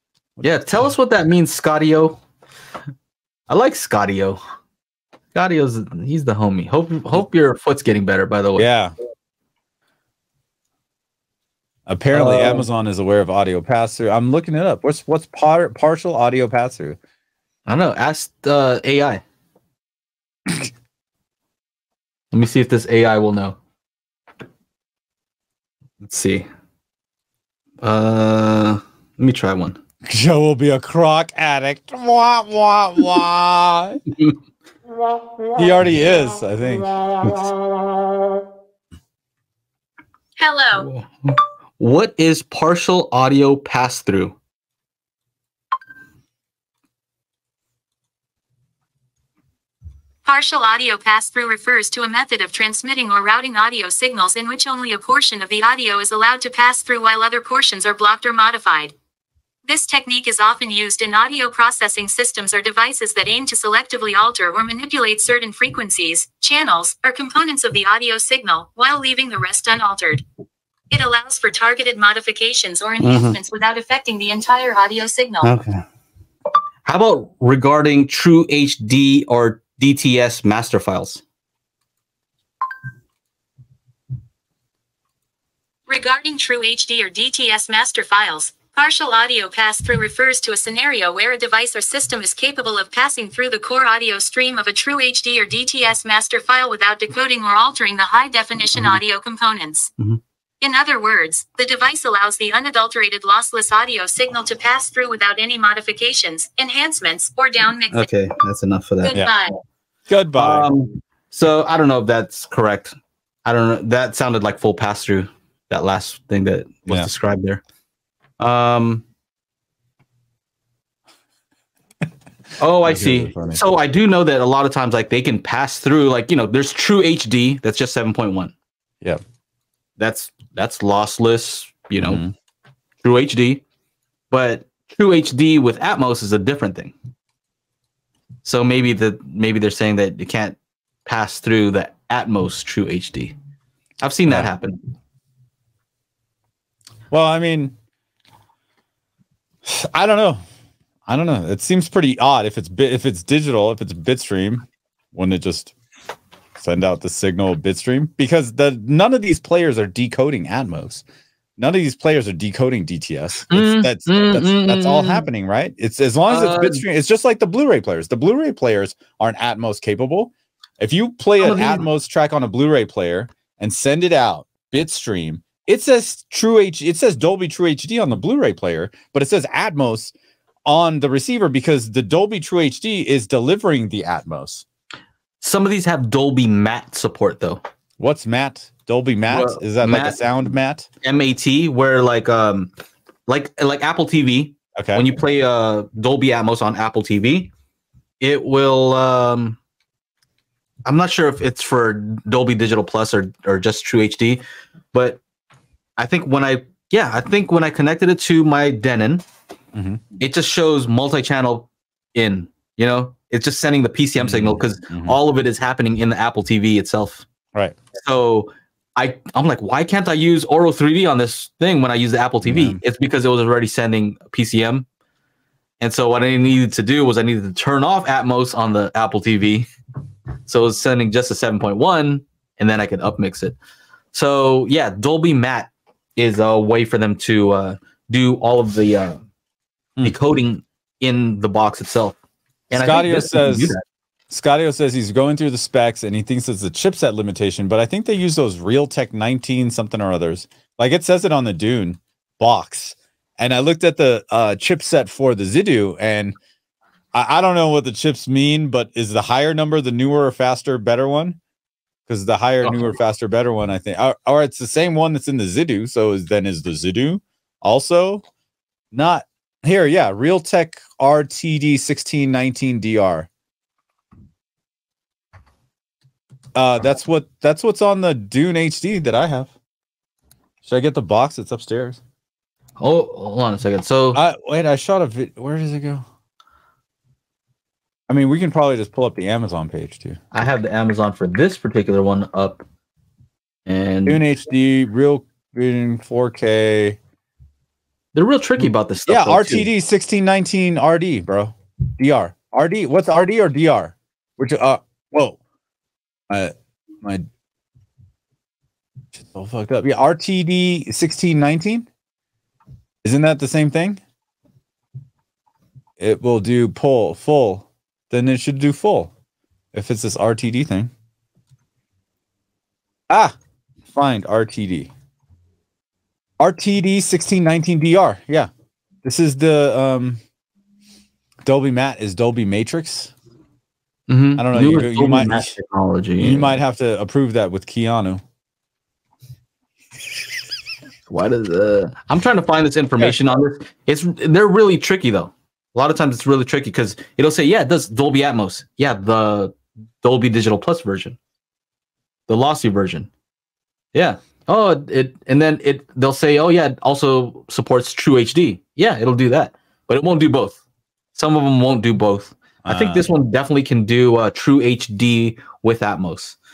Yeah, tell us what that means, Scottio. I like Scottio. Scottio's he's the homie. Hope hope your foot's getting better, by the way. Yeah. Apparently, Uh, Amazon is aware of audio pass through. I'm looking it up. What's what's par- partial audio pass through? I don't know. Ask uh, AI. Let me see if this AI will know. Let's see. Uh, let me try one. Joe will be a croc addict. Wah wah wah. he already is, I think. Hello. What is partial audio pass through? Partial audio pass-through refers to a method of transmitting or routing audio signals in which only a portion of the audio is allowed to pass through while other portions are blocked or modified. This technique is often used in audio processing systems or devices that aim to selectively alter or manipulate certain frequencies, channels, or components of the audio signal while leaving the rest unaltered. It allows for targeted modifications or mm-hmm. enhancements without affecting the entire audio signal. Okay. How about regarding True HD or DTS master files? Regarding True HD or DTS master files, partial audio pass through refers to a scenario where a device or system is capable of passing through the core audio stream of a True HD or DTS master file without decoding or altering the high definition audio components. Mhm. In other words, the device allows the unadulterated lossless audio signal to pass through without any modifications, enhancements, or downmixing. Okay, that's enough for that. Goodbye. Goodbye. Um, so I don't know if that's correct. I don't know. That sounded like full pass through. That last thing that was Yeah. described there. Um. Oh, I That's really see. So I do know that a lot of times, like they can pass through, like you know, there's True HD that's just seven point one. Yeah. That's that's lossless. You know, Mhm. True HD, but True HD with Atmos is a different thing. So maybe the maybe they're saying that you can't pass through the Atmos True HD. I've seen that happen. Well, I mean, I don't know. I don't know. It seems pretty odd if it's bit if it's digital, if it's bitstream, wouldn't it just send out the signal bitstream? Because the none of these players are decoding Atmos. None of these players are decoding DTS. Mm, that's mm, that's mm, that's all mm. happening, right? It's as long as Uh, it's bitstream. It's just like the Blu-ray players. The Blu-ray players aren't Atmos capable. If you play an Atmos track on a Blu-ray player and send it out bitstream, it says True H. It says Dolby True HD on the Blu-ray player, but it says Atmos on the receiver because the Dolby True HD is delivering the Atmos. Some of these have Dolby MAT support though. What's MAT? Dolby MAT? Well, is that like a sound mat? MAT, where like um like like Apple TV, Okay. when you play uh Dolby Atmos on Apple TV, it will um I'm not sure if it's for Dolby Digital Plus or or just True HD, but I think when I yeah, I think when I connected it to my Denon, Mhm. it just shows multi-channel in, you know, it's just sending the PCM signal because Mhm. all of it is happening in the Apple TV itself. Right. So I I'm like, why can't I use Auro-3D on this thing when I use the Apple TV? Yeah. It's because it was already sending PCM. And so what I needed to do was I needed to turn off Atmos on the Apple TV. So it was sending just a 7.1 and then I could upmix it. So yeah, Dolby MAT is a way for them to uh, do all of the uh, Hmm. decoding in the box itself. And I think Scottio this can do says. Scottio says he's going through the specs and he thinks it's a chipset limitation, but I think they use those Realtek 19 something or others. Like it says it on the Dune box. And I looked at the uh, chipset for the Zidoo and I, I don't know what the chips mean, but is the higher number the newer, or faster, better one? Because the higher, Oh. newer, faster, better one, I think, or, or it's the same one that's in the Zidoo. So is then is the Zidoo also not here? Yeah, Realtek RTD 1619DR. Uh, that's what that's what's on the Dune HD that I have. Should I get the box? It's upstairs. Oh, hold on a second. So I wait. I shot a vid. Where does it go? I mean, we can probably just pull up the Amazon page too. I have the Amazon for this particular one up, and Dune HD, real vision, 4K. they're real tricky about this stuff. Yeah, though. RTD 1619 RD, bro. DR. RD. What's RD or DR? Which uh whoa. My my all fucked up. Yeah, RTD 1619. Isn't that the same thing? It will do pull full. Then it should do full. If it's this RTD thing. Ah, find RTD. RTD 1619 DR. Yeah. This is the um Dolby MAT is Dolby Matrix. Mhm. I don't know, Newer you- you might- technology. You might have to approve that with Keanu. Why does uh I'm trying to find this information on this. It's they're really tricky though. A lot of times it's really tricky because it'll say, yeah, it does Dolby Atmos. Yeah, the Dolby Digital Plus version. The lossy version. Yeah. Oh, it, it and then it they'll say, oh yeah, it also supports True HD. Yeah, it'll do that. But it won't do both. Some of them won't do both. I think Uh, this one definitely can do uh, True HD with Atmos.